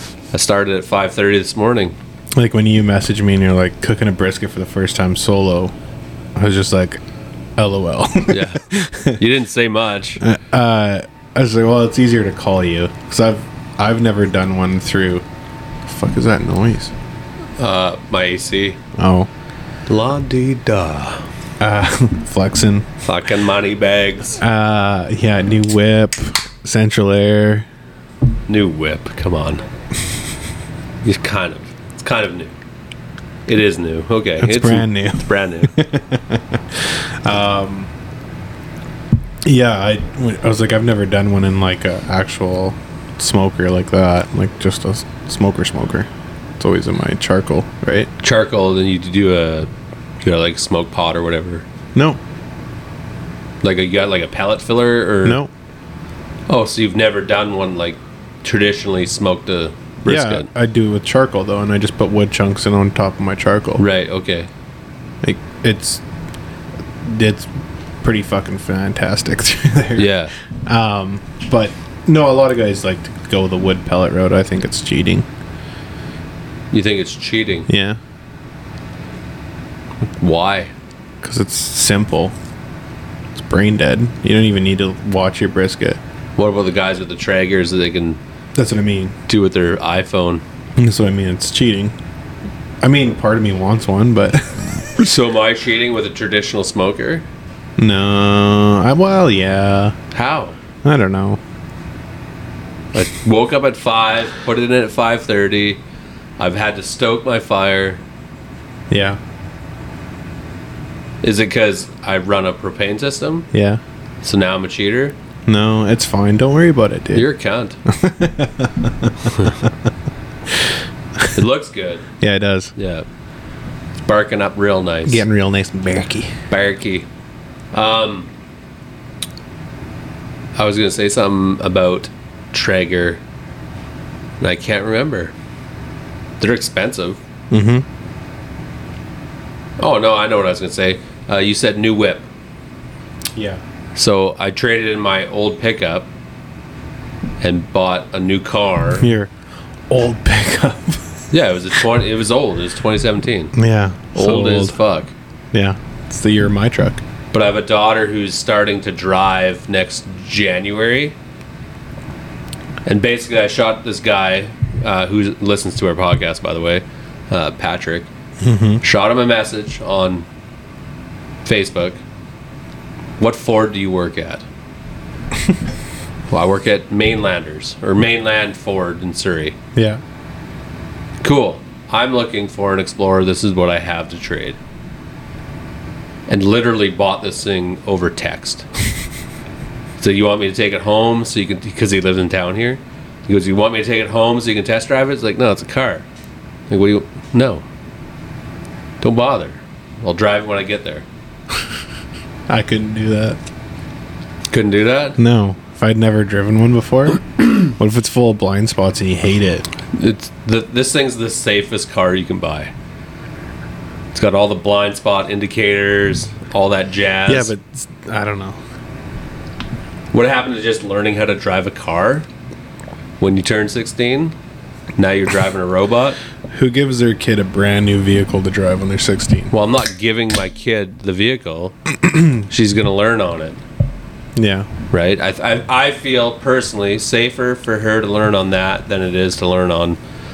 I started at 5:30 this morning. Like when you message me and you're like cooking a brisket for the first time solo, I was just like, LOL. Yeah. you didn't say much. I was like, well, it's easier to call you because I've I've never done one through. fuck is that noise? My AC. Oh, uh, La di da. flexing. Fucking money bags. Uh, yeah, new whip, Central Air. New whip. Come on. It's kind of. It's kind of new. It is new. Okay. It's brand new. It's brand new. Yeah, I, I was like, I've never done one in like a actual smoker like that, like just a s- smoker smoker. It's always in my charcoal, right? Charcoal, then you do a, you know, like smoke pot or whatever. No, Like a, you got like a pellet filler or no. Oh, so you've never done one like traditionally smoked a brisket? Yeah, I do it with charcoal though, and I just put wood chunks in on top of my charcoal. Right. Okay. Like it's it's pretty fucking fantastic through there. Yeah. But no, a lot of guys like to go the wood pellet route. I think it's cheating. You think it's cheating? Yeah, Why? because it's simple. It's brain dead. You don't even need to watch your brisket. What about the guys with the Traegers that they can That's what I mean. do with their iPhone? That's what I mean. It's cheating. I mean, part of me wants one, but So am I cheating with a traditional smoker? no. I, well, yeah. How? I don't know. I woke up at five, put it in at five thirty. I've had to stoke my fire. Yeah. Is it because I run a propane system? Yeah. So now I'm a cheater. No, it's fine. Don't worry about it, dude. You're a cunt. it looks good. yeah, it does. Yeah. It's barking up real nice. Getting real nice and barky. Barky. Um, I was going to say something about Traeger, and I can't remember. They're expensive. Mhm. Oh, no, I know what I was going to say. Uh, you said new whip. Yeah. So I traded in my old pickup and bought a new car. Your old pickup. yeah, it was a 20, it was old. It was 2017. yeah. so old as fuck. Yeah. It's the year of my truck. But I have a daughter who's starting to drive next January. And basically, I shot this guy uh, who listens to our podcast, by the way, uh, Patrick. Shot him a message on Facebook. What Ford do you work at? well, I work at Mainlanders or Mainland Ford in Surrey. Yeah. Cool. I'm looking for an Explorer. This is what I have to trade. And literally bought this thing over text. so you want me to take it home so you can because he lives in town here. He goes, "You want me to take it home so you can test drive it?" It's like, "No, it's a car." Like, what do you? No. Don't bother. I'll drive it when I get there. I couldn't do that. Couldn't do that. No. If I'd never driven one before, what if it's full of blind spots and you hate it? It's the, this thing's the safest car you can buy. It's got all the blind spot indicators, all that jazz. Yeah, but it's- I don't know. What happened to just learning how to drive a car when you turn 16? Now you're driving a robot? Who gives their kid a brand new vehicle to drive when they're 16? Well, I'm not giving my kid the vehicle. She's going to learn on it, Yeah. right? I, I, I feel personally safer for her to learn on that than it is to learn on